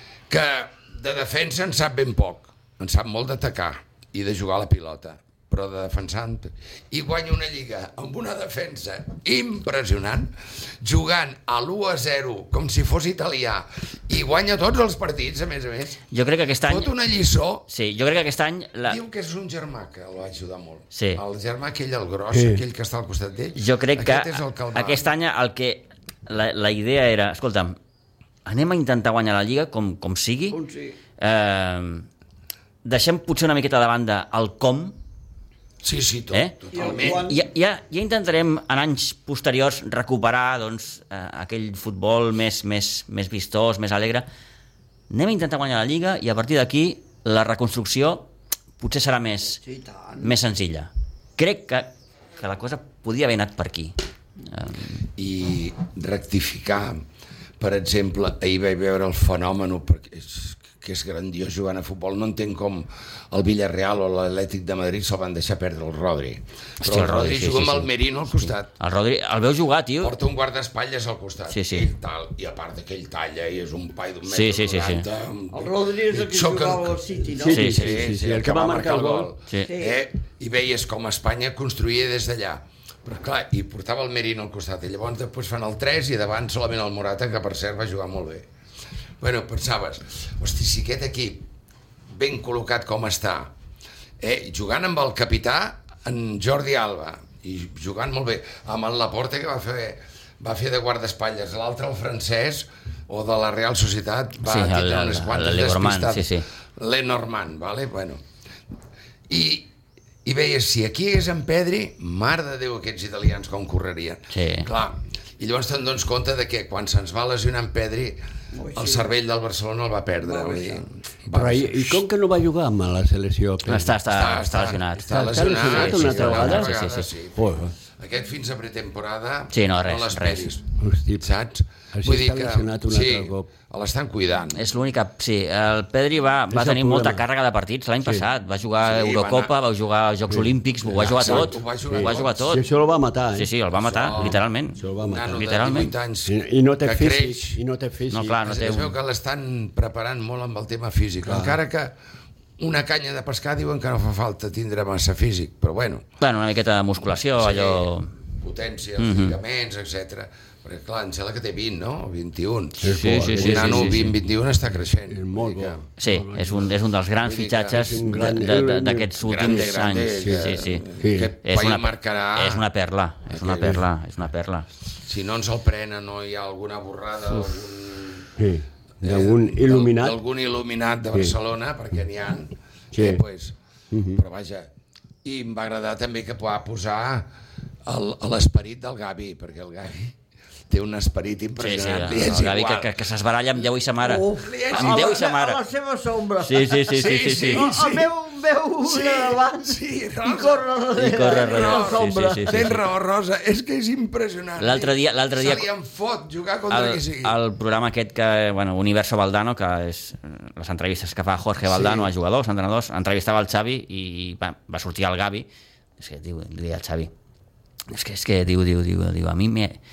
que de defensa en sap ben poc, en sap molt d'atacar i de jugar a la pilota, però de defensar... en té. I guanya una lliga amb una defensa impressionant, jugant a l'1-0 com si fos italià, i guanya tots els partits, a més a més. Jo crec que aquest any... Fot una lliçó Sí, jo crec que aquest any... La... Diu que és un germà que el va ajudar molt. Ah. Sí. El germà aquell, el gros, Sí. aquell que està al costat d'ell. Jo crec que aquest és el que el va... aquest any el que... La, la idea era, escolta'm, anem a intentar guanyar la Lliga com, com sigui. Com sigui. Eh, deixem potser una miqueta de banda el com, Sí, sí, tot, Eh? eh? I el totalment. Joan- ja, ja, ja intentarem en anys posteriors recuperar doncs, eh, aquell futbol més, més, més vistós, més alegre. Anem a intentar guanyar la Lliga i a partir d'aquí la reconstrucció potser serà més, Sí, i tant. més senzilla. Crec que, que la cosa podia haver anat per aquí. Eh, I rectificar. Per exemple, ahir vaig veure el fenomen, perquè és, que és grandiós jugant a futbol. No entenc com el Villarreal o l'Atlètic de Madrid se'l van deixar perdre el Rodri. Però Hòstia, el Rodri sí, juga sí, amb el Merino al costat. el Rodri el veu jugar, tio. Porta un guardaespatlles al costat. Sí, sí. Ell tal, I a part d'aquell talla, i és un pai d'un metre Sí, sí, sí, sí. 90. El Rodri és el que Xoca- jugava al City, no? Sí, Sí, sí, sí, sí, sí, sí, el que va marcar el gol. Sí. Eh? I veies com Espanya construïa des d'allà. Però clar, i portava el Merino al costat. I llavors després fan el 3 i davant solament el Morata, que per cert va jugar molt bé. Bueno, pensaves, hosti, si aquest equip ben col·locat com està, eh, jugant amb el capità en Jordi Alba i jugant molt bé amb el Laporta que va fer va fer de guardaespatlles, l'altre el francès o de la Real Societat va Sí, sí, el- tindre el- unes el quantes Lenormand, despistats sí, sí. Lenormand, vale? bueno i, i veies si aquí hagués en Pedri, mare de Déu aquests italians com correrien Sí. clar, i llavors te'n dones compte de que quan se'ns va lesionar en Pedri el cervell del Barcelona el va perdre va dir, va Però i, baixar. i com que no va jugar amb la selecció? Pedri? Està, està, està, està lesionat. Està, Està lesionat, lesionat sí, una sí, altra vegada? Sí, Sí, sí, sí, sí. Joder. Aquest fins a pretemporada Sí, no, res, l'esperis. Hosti, Saps? Així està lesionat un sí, altre cop. l'estan cuidant. És l'única... Sí, el Pedri va, va el tenir problema. molta càrrega de partits l'any passat. Va jugar sí, Sí, va Eurocopa, va, jugar als Jocs Olímpics, ho va jugar Exacte, tot. ho va jugar ho va tot. jugar I tot. això el va matar, eh? Sí, sí, el va matar, literalment. Això el va matar. Nano de Literalment. 18 anys I, I no té que físic, creix. i no té físic. No, clar, no Es, té es veu un... que l'estan preparant molt amb el tema físic. Encara que una canya de pescar diuen que no fa falta tindre massa físic, però bueno, Bueno, una miqueta de musculació, allò... Mhm. potència, els lligaments, etc. Perquè clar, em sembla que té 20, no? O 21. Sí, sí, sí, un sí, nano sí, sí. 20-21 està creixent. És molt bo. Sí, és un, és un dels grans Vull dir que fitxatges és un de- gran- de- de- d'aquests Grande, últims grande, anys. Sí, Ah. que- sí, sí. Sí. Aquest És país una, marcarà... és una perla, és una Aquell- perla, és una perla. Si no ens el prenen, no hi ha alguna borrada, algun... eh, Sí, d'algun del- il·luminat. D'algun il·luminat de Barcelona, perquè n'hi ha. Sí. Eh, pues, Però vaja, i em va agradar també que va posar el- l'esperit del Gavi, perquè el Gavi té un esperit Sí, sí, impressionant. el, li és el Gavi que, igual. que, que s'esbaralla amb Déu i sa mare. Uf, li és Amb Déu i sa igual. mare. A la seva sombra. Sí, sí, sí, sí, sí. Sí, sí. sí. El, el meu veu una sí, davant sí, sí, i Rosa. corre darrere. I corre de la darrere, sí, sombra. sí, sí. Tens raó, Rosa, és que és impressionant. eh? L'altre dia- l'altre dia- Se li en fot jugar contra el, qui sigui. el programa aquest que, bueno, Universo Valdano, que és eh, les entrevistes que fa Jorge Valdano sí. a jugadors, a entrenadors, entrevistava el Xavi i va, va sortir el Gavi, és que diu, li deia al Xavi, és que, és que diu, diu, diu, diu, a mi me,